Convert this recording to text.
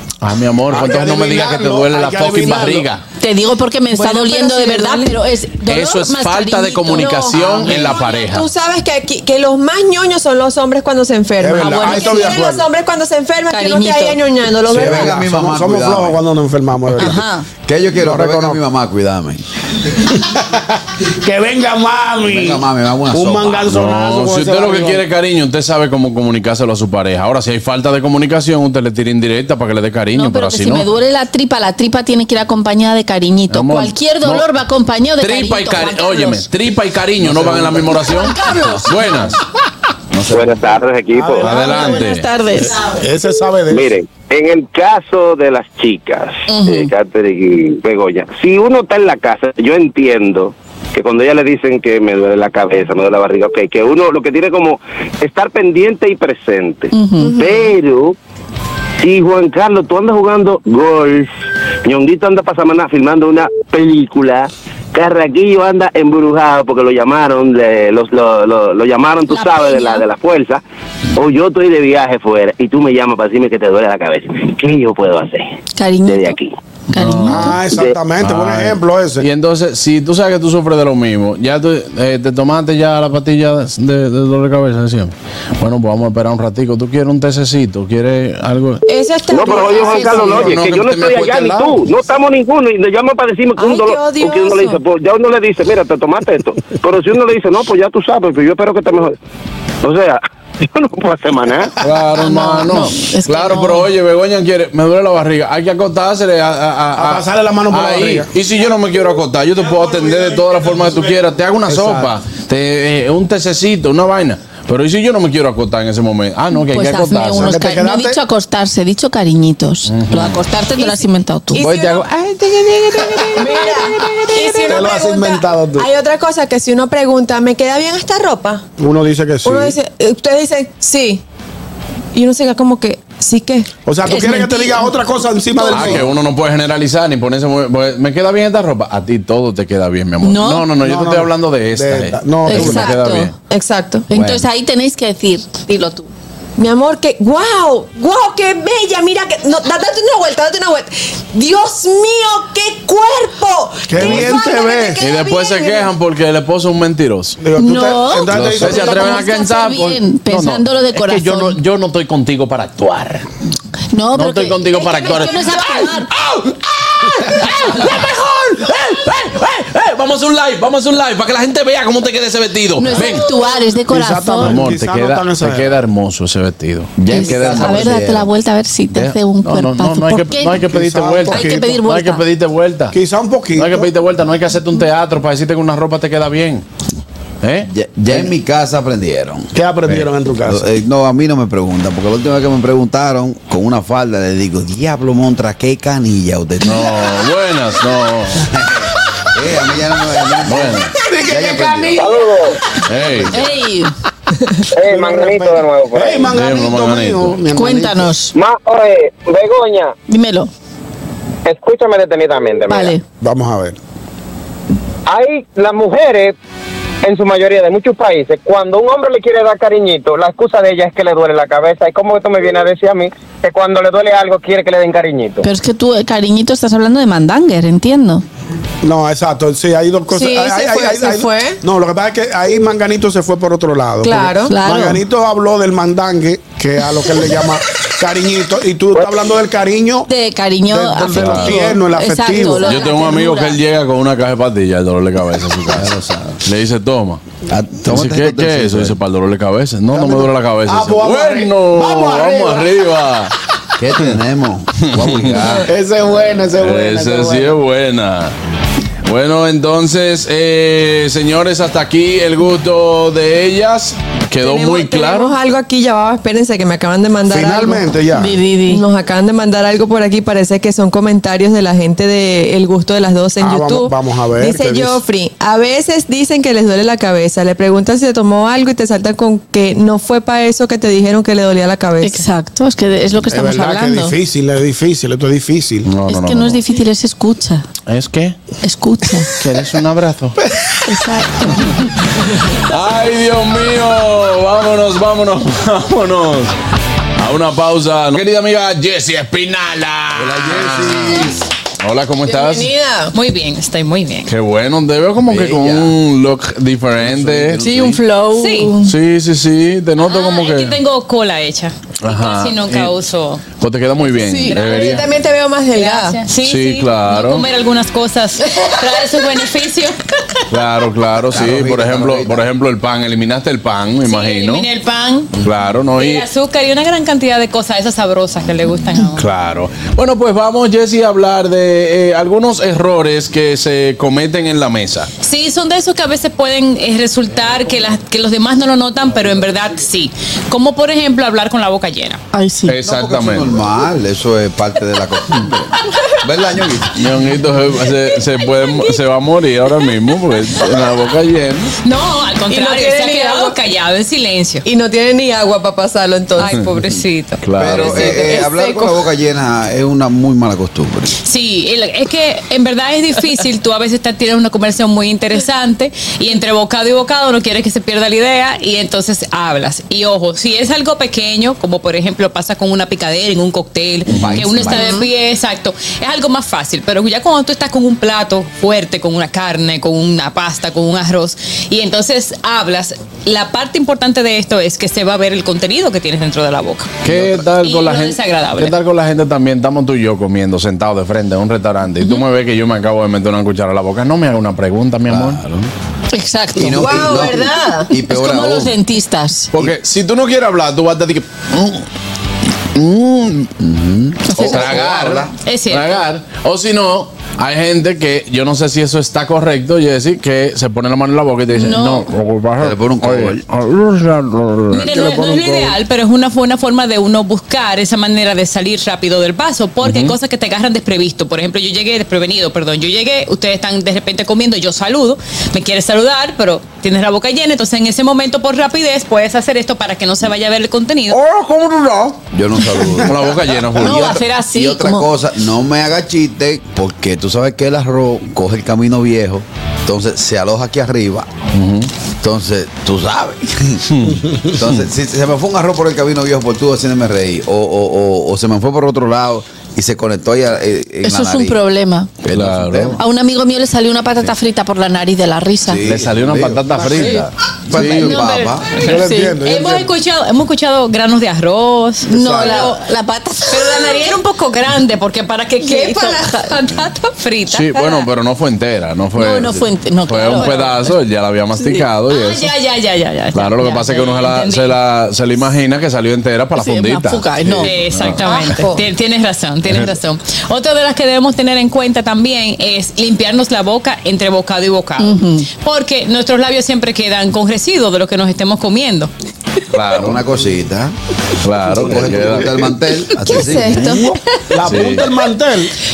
ah, mi amor, Hay que entonces no me digas que te adivinarlo, duele hay la que fucking adivinarlo. barriga. Te digo porque me está Bueno, doliendo pero de si le verdad, duele- pero eh, es dolor Eso es más falta de cariñito. comunicación en la pareja. Tú sabes que, aquí- que los más ñoños son los hombres cuando se enferman. Es verdad, Ah, bueno, ahí que estoy de vienen acuerdo. los hombres cuando se enferman, que uno que ahí añoñándolo, Sí, ¿verdad? venga mi Somos- mamá, somos cuidado. flojos cuando nos enfermamos, es verdad. Ajá. Que yo quiero que Lo venga reconozco. mi mamá, cuídame. Que venga mami. Venga, mami, me hago una Un sopa. manganzonazo. Ah, No, con si ese usted lo que barrigón. quiere es cariño, usted sabe cómo comunicárselo a su pareja. Ahora, si hay falta de comunicación, usted le tira indirecta para que le dé cariño, No, pero, pero que así si no. me duele la tripa, la tripa tiene que ir acompañada de cariñito. Amor, Cualquier no. dolor va acompañado de Tripa y cariñito. Juan cariño. Carlos. Óyeme, tripa y cariño no van en la misma oración. Buenas. Buenas tardes, equipo. Adelante. Buenas tardes. Ese sabe de eso. Miren, en el caso de las chicas, eh, Catherine y Begoña, si uno está en la casa, yo entiendo que cuando ellas le dicen que me duele la cabeza, me duele la barriga, ok, que uno lo que tiene como estar pendiente y presente. Pero si Juan Carlos, tú andas jugando golf, Ñonguito anda para Samaná filmando una película, Carraquillo anda embrujado porque lo llamaron, le- los- lo, lo- lo llamaron, tú sabes, de la, de la fuerza, o yo estoy de viaje fuera y tú me llamas para decirme que te duele la cabeza. ¿Qué yo puedo hacer desde aquí? Ah, exactamente, buen Ay. ejemplo ese. Y entonces, si tú sabes que tú sufres de lo mismo, ya tú, eh, te tomaste ya la pastilla de, de dolor de cabeza de siempre. Bueno, pues vamos a esperar un ratico. ¿Tú quieres un tececito? ¿Quieres algo? Eso está No, pero oye, Juan Sí, Carlos, sí. no, oye, que, yo no te me estoy allá acueste ni al lado. tú. No estamos ninguno y nos llaman para decirme que Ay, un qué dolor. Porque uno le dice, odioso. pues, ya uno le dice, mira, te tomaste esto. Pero si uno le dice, no, pues ya tú sabes, pero yo espero que te mejores. O sea, yo no puedo hacer más nada. Claro, Ah, hermano. claro, pero oye, Begoña quiere, me duele la barriga. Hay que acostársele a, a, A pasarle la mano por la ahí. barriga. Y si yo no me quiero acostar, yo te puedo atender de todas las formas que tú quieras. Te hago una Exacto. sopa, te, eh, un tececito, una vaina. Pero ¿y si yo no me quiero acostar en ese momento? Ah, no, que Pues hay que hazme acostarse. unos cari- No he dicho acostarse, he dicho cariñitos. Lo de acostarte te lo has inventado tú. y Voy, te hago- Y si uno Te lo has pregunta- inventado tú. hay otra cosa que si uno pregunta, ¿me queda bien esta ropa? Uno dice que sí. Uno dice, eh, ustedes dicen, sí. Y uno se queda como que, sí que. O sea, tú Es quieres que te mentira. diga otra cosa encima del Ah, mío? que uno no puede generalizar ni ponerse muy- pues, me queda bien esta ropa. A ti todo te queda bien, mi amor. No. No, no, no, yo te No, no, estoy no. hablando de esta. De esta. eh. No, Tú que me queda Exacto. bien. Exacto. Entonces ahí tenéis que decir, dilo tú. Mi amor, que wow, wow, qué bella, mira que no, da- date una vuelta, date una vuelta. Dios mío, qué cuerpo. Qué bien falda te que ves. queda Y después bien. se quejan porque el esposo es un mentiroso. Digo, tú No. te- entonces No te sé, dice, se atreven a Tienes que cansar. hacer bien, pensándolo de Es que yo, no, corazón. yo no estoy contigo para actuar. No, No pero estoy que- contigo es para que no- actuar. yo no sé actuar. ¡Mejor! Vamos a un live, vamos a un live para que la gente vea cómo te queda ese vestido. No es Ven. actuar, es de corazón. Amor, te Quizá no queda, tan te exagerado. queda hermoso ese vestido. Ya Es- queda Pues a ver, hermoso. date la vuelta a ver si te Ya. hace un no, no, cuerpazo. no, no hay ¿Por que, qué? no hay que pedirte Quizá un vuelta. Hay que pedir No hay que vuelta. pedirte vuelta. Quizá un poquito. No hay que pedirte vuelta, no hay que hacerte un teatro para decirte que una ropa te queda bien. ¿Eh? Ya, ya en mi casa aprendieron. ¿Qué aprendieron en tu casa? Eh, No, a mí no me preguntan, porque la última vez que me preguntaron con una falda, le digo, diablo montra, qué canilla usted tiene". No, buenas, no. Eh, a mí ya no me- ya no me- Bueno. ya yo aprendí. Saludos. Ey. Ey, Hey, manganito de nuevo. por ahí. ¡Ey, manganito, Démoslo, manganito. mío! mi hermanito. cuéntanos. Ma- oye, Begoña, Dímelo. escúchame detenidamente. mira. Vale. Vamos a ver. Hay las mujeres, en su mayoría de muchos países, cuando un hombre le quiere dar cariñito, la excusa de ella es que le duele la cabeza. ¿Y cómo esto me viene a decir a mí? Que cuando le duele algo quiere que le den cariñito. Pero es que tú, eh, cariñito, estás hablando de Mandanger, entiendo. No, exacto. Sí, hay dos cosas. Sí, Hay- se hay- fue, hay- se hay- fue. No, lo que pasa es que ahí Manganito se fue por otro lado. Claro. Porque Claro. Manganito habló del mandangue, que a lo que él le llama cariñito, y tú estás hablando del cariño. De cariño De- de- de lo afectivo. tierno, el Exacto, afectivo. lo de Yo la tengo un amigo que ternura. él llega con una caja de pastillas, el dolor de cabeza en su casa. Le dice, toma. Ah, Dice, tómate ¿qué, esto, qué es eso? eh. Dice, para el dolor de cabeza. No, no me duele la cabeza. Ah, Dice, pues, vamos bueno, arriba. vamos Vamos arriba. ¿Qué tenemos? Vamos ya. Ese es bueno, ese es bueno. ese Esa es sí Ah. bueno. es buena. Bueno, entonces, eh, señores, hasta aquí el gusto de ellas. Quedó Tenemos- muy claro. Tenemos algo aquí, ya va, espérense que me acaban de mandar Finalmente, algo. ya. Di, di, Nos acaban de mandar algo por aquí, parece que son comentarios de la gente de El Gusto de las 12 en Ah, vamos- YouTube. vamos a ver, ¿qué Dice dice? Joffrey, a veces dicen que les duele la cabeza, le preguntan si te tomó algo y te saltan con que no fue para eso que te dijeron que le dolía la cabeza. Exacto, es que es lo que Es verdad que es difícil, es difícil, esto es difícil. es que no, es difícil, es escucha. ¿Es que? Escucha. ¿Quieres un abrazo? Exacto. Ay, Dios mío. Vámonos, vámonos, vámonos. A una pausa. Querida amiga Jessie Espinala. Hola, Jessie. Hola, ¿cómo estás? Bienvenida. Muy bien, estoy muy bien. Qué bueno, te veo como que con un look diferente. Sí, un flow. Sí. Ah, Sí, sí, sí, te noto como Aquí que... tengo cola hecha. Ajá. Casi nunca Y- uso. Pues te queda muy bien. Ah, debería. también te veo más delgada. Sí, Sí, sí. claro. No comer algunas cosas trae sus beneficios. Claro, claro, sí. por ejemplo, por ejemplo, el pan. Eliminaste el pan, me imagino. Eliminé el pan, Claro, no. Y, el azúcar y una gran cantidad de cosas esas sabrosas que le gustan a uno. Claro. Bueno, pues vamos, Jesse, a hablar de eh, algunos errores que se cometen en la mesa. Sí, son de esos que a veces pueden eh, resultar que, las, que los demás no lo notan, pero en verdad sí. Como por ejemplo hablar con la boca llena. Ay, sí. Exactamente. eso es normal, eso es parte de la costumbre. ¿Verdad, Ñonguito? Ñonguito se, se- se puede- se va a morir ahora mismo porque tiene la boca llena. No, al contrario, tiene se ha ni quedado agua. callado en silencio. Y no tiene ni agua para pasarlo entonces. Ay, pobrecito. Claro. Pero eh, eh, Es hablar con seco. la boca llena es una muy mala costumbre. Sí, el- es que en verdad es difícil. Tú a veces te tienes una conversación muy interesante y entre bocado y bocado no quieres que se pierda la idea y entonces hablas. Y ojo, si es algo pequeño, como por ejemplo pasa con una picadera en un cóctel, que bites, uno está de bites. pie, exacto, es algo más fácil. Pero ya cuando tú estás con un plato fuerte, con una carne, con una pasta, con un arroz y entonces hablas, la parte importante de esto es que se va a ver el contenido que tienes dentro de la boca. ¿Qué tal Y con la lo gente? desagradable. ¿Qué tal con la gente también? Estamos tú y yo comiendo sentados de frente en un restaurante y tú me ves que yo me acabo de meter una cuchara a la boca. No me hagas una pregunta, mi amor. Exacto. Y no- y no- y es peor como aún. los dentistas. Porque si tú no quieres hablar, tú vas a decir que. Mm, mm, o tragar. Es cierto. Tragar. O si no, hay gente que yo no sé si eso está correcto, Jessy, que se pone la mano en la boca y te dice, no, No. lo que pasa- oye, Mira, no, no es lo ideal, pero es una buena forma de uno buscar esa manera de salir rápido del paso, porque hay Ujú. cosas que te agarran desprevisto. Por ejemplo, yo llegué desprevenido, perdón, yo llegué, ustedes están de repente comiendo, yo saludo, me quieres saludar, pero tienes la boca llena, entonces en ese momento por rapidez puedes hacer esto para que no se vaya a ver el contenido. Oh, ¿cómo no? Yo no saludo. Con la boca llena, Julio. No, va a ser así, Y otra como- cosa, no me haga chiste, porque tú sabes que el arroz coge el camino viejo, entonces se aloja aquí arriba. Entonces, tú sabes. entonces, si se me fue un arroz por el camino viejo por tú haciéndome reír, o, o- o- o se me fue por otro lado y se conectó allá eh, en Eso la es un nariz. problema. Eso es un tema. A un amigo mío le salió una patata frita por la nariz de la risa. Sí, digo. Sí. Patata en Ah, No, pero- papa. Sí. hemos escuchado, hemos escuchado granos de arroz. No, pero- la, la pata. Pero la nariz era un poco grande, porque para que ¿Qué quepa para- la patata frita. Sí, bueno, pero no fue entera, no fue. No, no fue ente- no, fue claro. un pedazo, él ya la había masticado y Ah, eso. ya, ya, ya, ya, ya. Claro, lo que Ya, pasa es ya, que uno se la, entendí. se, la, se la imagina que salió entera para la Sí, una fundita. fuca, Sí. no. Exactamente. Ah. Ti- Tienes razón, tienes razón. Otra de las que debemos tener en cuenta también es limpiarnos la boca entre bocado y bocado. Porque nuestros labios siempre quedan con residuos de lo que nos estemos comiendo. Claro. Una cosita. Claro. Coge tu punta del mantel. así sí. La Sí. punta del mantel.